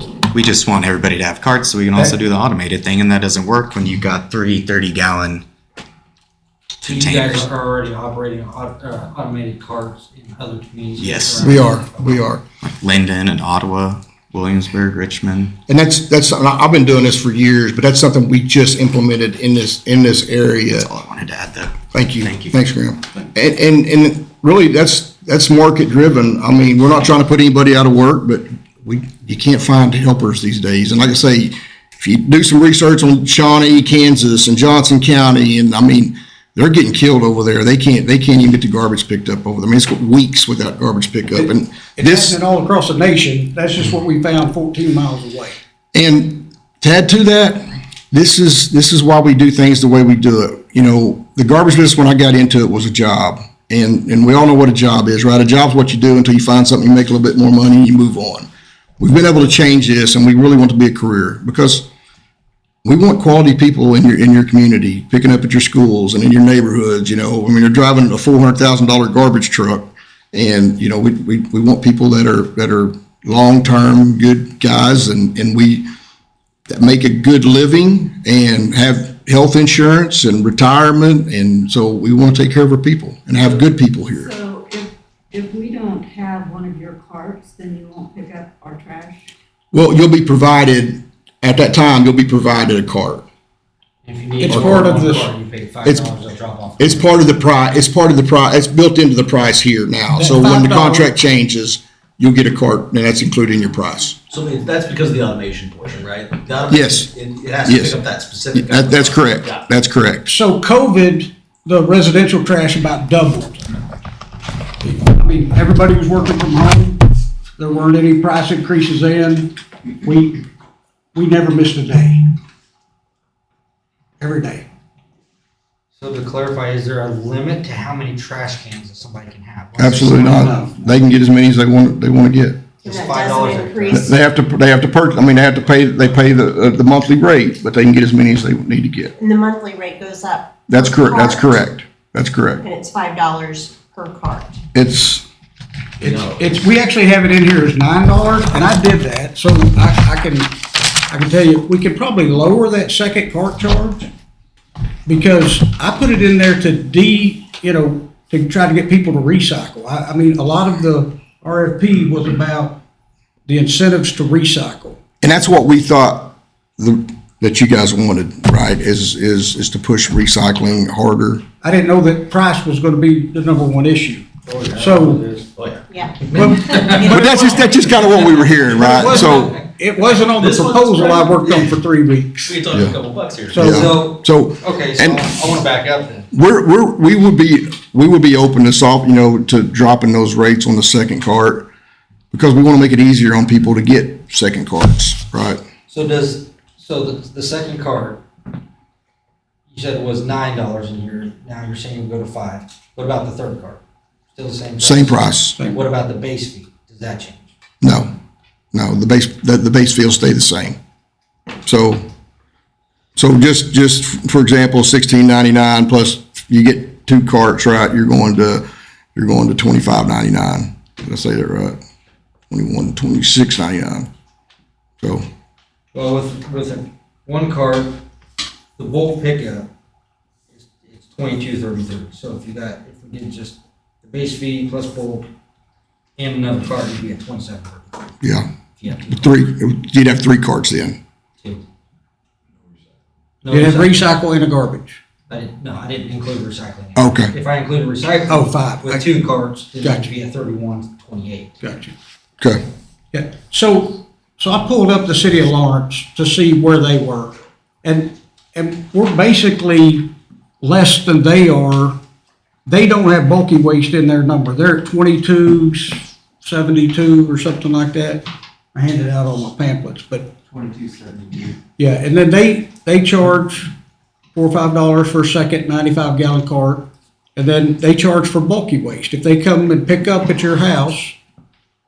We just want everybody to have carts so we can also do the automated thing, and that doesn't work when you've got three 30 gallon So you guys containers. are already operating au- uh, automated carts in other communities? Yes. around- We are, we are. Linden and Ottawa, Williamsburg, Richmond. And that's, that's, and I- I've been doing this for years, but that's something we just implemented in this, in this area. All I wanted to add that. Thank you. Thank you. Thanks, Graham. And, and, and really, that's, that's market driven. I mean, we're not trying to put anybody out of work, but we, you can't find helpers these days. And like I say, if you do some research on Shawnee, Kansas and Johnson County, and I mean, they're getting killed over there. They can't, they can't even get the garbage picked up over there. I mean, it's got weeks without garbage pickup and It's this. happening all across the nation. That's just what we found fourteen miles away. And to add to that, this is, this is why we do things the way we do it. You know, the garbage business, when I got into it, was a job. And, and we all know what a job is, right? A job's what you do until you find something, you make a little bit more money, and you move on. We've been able to change this and we really want to be a career because we want quality people in your, in your community, picking up at your schools and in your neighborhoods, you know. I mean, you're driving a four hundred thousand dollar garbage truck. And, you know, we, we, we want people that are, that are long-term good guys and, and we, that make a good living and have health insurance and retirement. And so we want to take care of our people and have good people here. So if, if we don't have one of your carts, then you won't pick up our trash? Well, you'll be provided, at that time, you'll be provided a cart. If you need It's one part of car, this- You pay five it's- dollars, they'll drop off. It's part of the price, it's part of the price, it's built into the price here now. So when the That $5. contract changes, you'll get a cart and that's included in your price. So it- that's because of the automation portion, right? The automation- Yes. It, it has to Yes. pick up that specific. That, that's correct. Yeah. That's correct. So COVID, the residential trash about doubled. I mean, everybody was working from home. There weren't any price increases in. We, we never missed a day. Every day. So to clarify, is there a limit to how many trash cans that somebody can have? Once Absolutely not. They can get as many as they want, they want to get. It's That five doesn't dollars a- increase- They have to, they have to purchase, I mean, they have to pay, they pay the, uh, the monthly rate, but they can get as many as they need to get. And the monthly rate goes up, That's correct, that's Cart. correct, that's correct. and it's five dollars per cart. It's, You know, It's, we actually have it in here as nine dollars, and I did that, so I, I can, I can tell you, we could probably lower that second cart charge. Because I put it in there to de, you know, to try to get people to recycle. I, I mean, a lot of the RFP was about the incentives to recycle. and that's what we thought the, that you guys wanted, right, is, is, is to push recycling harder. I didn't know that price was gonna be the number one issue. So, oh yeah. Yeah. but But that's just, that's just kind of what we were hearing, right? So, it wasn't on the This one's proposal I right. worked on for three weeks. We talked Yeah. a couple bucks here. So- So, so okay, so And- I wanna back up then. we're, we're, we would be, we would be open to solve, you know, to dropping those rates on the second cart because we want to make it easier on people to get second carts, right? So does, so the, the second cart, you said it was nine dollars a year, now you're saying it would go to five. What about the third cart? Still the same? Same price, What about the base fee? Does that change? no, no, the base, the, the base fees stay the same. So, so just, just for example, sixteen ninety-nine plus you get two carts, right, you're going to, you're going to twenty-five ninety-nine. Did I say that right? Twenty-one, twenty-six ninety-nine. So, Well, with, with a- one cart, the bulk pickup, it's, it's twenty-two thirty-three. So if you got, if we did just the base fee plus bulk and another cart, you'd be at twenty-seven thirty-three. yeah, If you have three, you'd have three carts then. two. No You have recycling. recycle and a garbage. I didn't, no, I didn't include recycling. Okay, If I include recycling. Oh, five. With two carts, then it'd Gotcha. be at thirty-one twenty-eight. Gotcha. okay. Yeah, so, so I pulled up the city of Lawrence to see where they were. And, and we're basically less than they are. They don't have bulky waste in their number. They're at twenty-two, seventy-two or something like that. I handed out all my pamphlets, but, Twenty-two seventy-two. yeah, and then they, they charge four or five dollars for a second ninety-five gallon cart. And then they charge for bulky waste. If they come and pick up at your house,